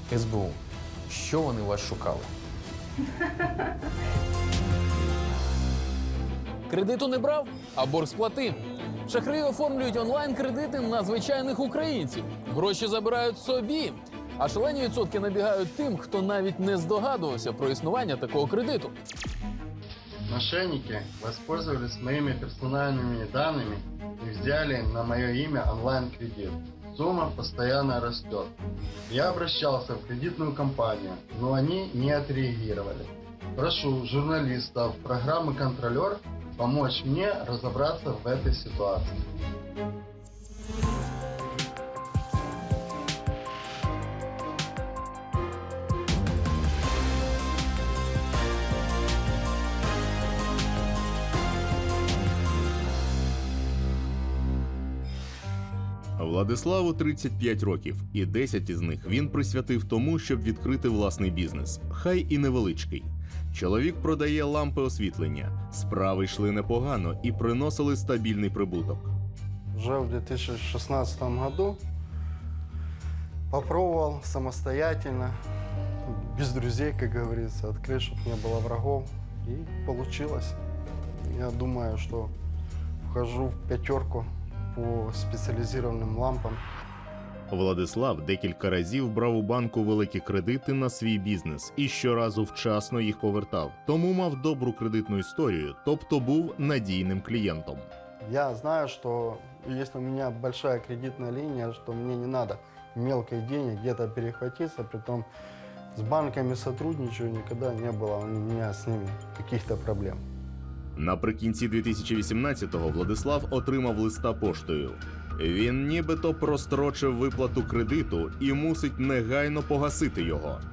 СБУ. Що вони вас шукали? Кредиту не брав, а борг сплатив. Шахраї оформлюють онлайн-кредити на звичайних українців. Гроші забирають собі. А шалені відсотки набігають тим, хто навіть не здогадувався про існування такого кредиту. Мошенники воспользовались моими персональными данными и взяли на мое имя онлайн-кредит. Сумма постоянно растет. Я обращался в кредитную компанию, но они не отреагировали. Прошу журналистов программы «Контролер» помочь мне разобраться в этой ситуации. Владиславу 35 років, і 10 із них він присвятив тому, щоб відкрити власний бізнес, хай і невеличкий. Чоловік продає лампи освітлення. Справи йшли непогано і приносили стабільний прибуток. Вже в 2016 году попробовал самостоятельно, без друзей, як говорится, відкрив, щоб не було врагов. І получилось. Я думаю, що вхожу в пятерку по специализированным лампам. Владислав декілька разів брав у банку великі кредити на свій бізнес і щоразу вчасно їх повертав. Тому мав добру кредитну історію, тобто був надійним клієнтом. Я знаю, что если у меня большая кредитная линия, что мне не надо мелких денег где-то перехватиться, притом с банками сотрудничаю, никогда не было у меня с ними каких-то проблем. Наприкінці 2018-го Владислав отримав листа поштою. Він нібито прострочив виплату кредиту і мусить негайно погасити його.